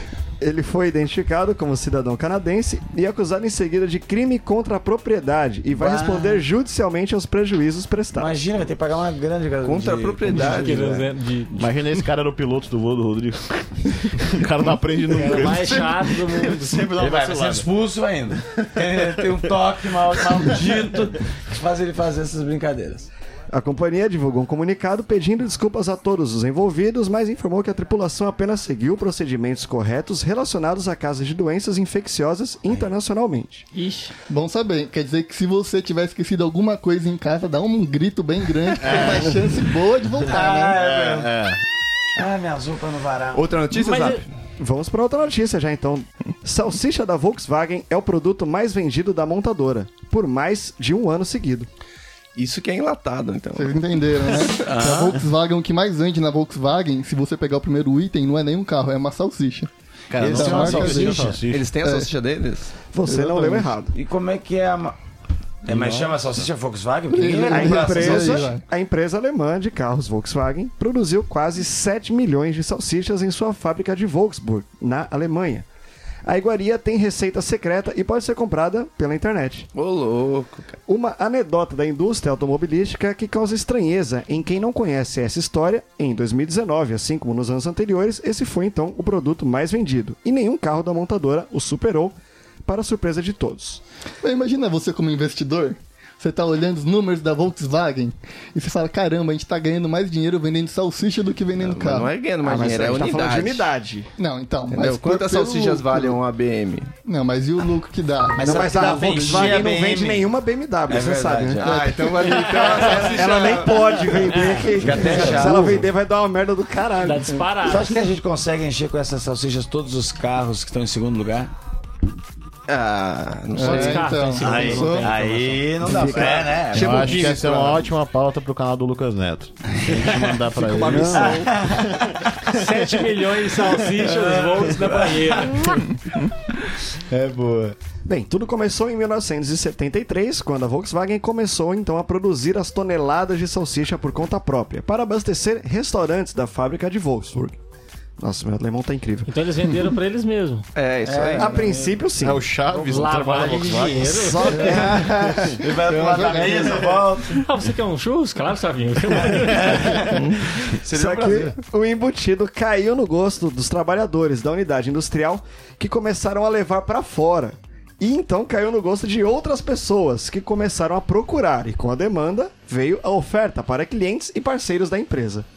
Ele foi identificado como cidadão canadense e acusado em seguida de crime contra a propriedade e vai Uau. responder judicialmente aos prejuízos prestados. Imagina, vai ter que pagar uma grande gasolina. Contra a propriedade, Querosene de- de- Imagina esse cara era o piloto do voo do Rodrigo. o cara não aprende nunca. Era o mais chato do mundo. Sempre dá uma Ele vai, vai ser vacilada. expulso ainda. Ele tem um toque mal, maldito que faz ele fazer essas brincadeiras. A companhia divulgou um comunicado pedindo desculpas a todos os envolvidos, mas informou que a tripulação apenas seguiu procedimentos corretos relacionados a casos de doenças infecciosas internacionalmente. Ixi. Bom saber. Quer dizer que se você tiver esquecido alguma coisa em casa, dá um grito bem grande, que tem uma chance boa de voltar, né? é, É, é. Ah, minha roupas no varal. Outra notícia, Mas Zap? eu- Vamos para outra notícia já então. Salsicha da Volkswagen é o produto mais vendido da montadora, por mais de um ano seguido. Isso que é enlatado, então. Vocês entenderam, né? A Volkswagen, o que mais vende na Volkswagen, se você pegar o primeiro item, não é nem um carro, é uma salsicha. Cara, Então, Esse assim, é uma salsicha. salsicha. Então, salsicha. Eles têm a salsicha deles? Você não leu Exatamente. errado. E como é que é a. ma- É, mas chama salsicha Volkswagen? Porque Ele- ninguém A vai comprar essa empresa- salsicha. empresa, a empresa alemã de carros Volkswagen produziu quase 7 milhões de salsichas em sua fábrica de Wolfsburg, na Alemanha. A iguaria tem receita secreta e pode ser comprada pela internet. Ô, louco, cara. Uma anedota da indústria automobilística que causa estranheza em quem não conhece essa história. Em 2019, assim como nos anos anteriores, esse foi então o produto mais vendido. E nenhum carro da montadora o superou, para a surpresa de todos. Mas imagina você como investidor. Você tá olhando os números da Volkswagen e você fala: caramba, a gente tá ganhando mais dinheiro vendendo salsicha do que vendendo Mas carro. não é ganhando mais dinheiro, é a gente unidade. tá falando de unidade. Não, então. Entendeu? Mas Quantas pelo salsichas lucro- valem um uma BM? Não, mas e o lucro que dá? Mas Não, será mas que dá a pra encher Volkswagen a não vende BM? nenhuma BMW, É você sabe, verdade. né? Ah, então vai então, Ela nem pode vender. que- até se chato. ela vender, vai dar uma merda do caralho. Tá Você disparado. acha que a gente consegue encher com essas salsichas todos os carros que estão em segundo lugar? Ah, não sei. É, descarta, então. hein, se Aí, não é é aí. Aí não dá fé, né? Eu Chama o acho que Guinness essa é pra uma lá. ótima pauta pro canal do Lucas Neto. Tem que mandar pra ele. Não. 7 milhões de salsichas, volts na banheira. É boa. Bem, tudo começou em 1973, quando a Volkswagen começou então a produzir as toneladas de salsicha por conta própria, para abastecer restaurantes da fábrica de Wolfsburg. Nossa, meu alemão tá incrível. Então eles venderam pra eles mesmos. É, isso aí. A princípio, sim. É o Chaves, um não trabalha na Lavagem de Volkswagen. dinheiro. Só que Ele vai pro lado da mesa, volta. Ah, você quer um churros? Claro, Savinho. um. Só que o embutido caiu no gosto dos trabalhadores da unidade industrial que começaram a levar para fora. E então caiu no gosto de outras pessoas que começaram a procurar. E com a demanda veio a oferta para clientes e parceiros da empresa.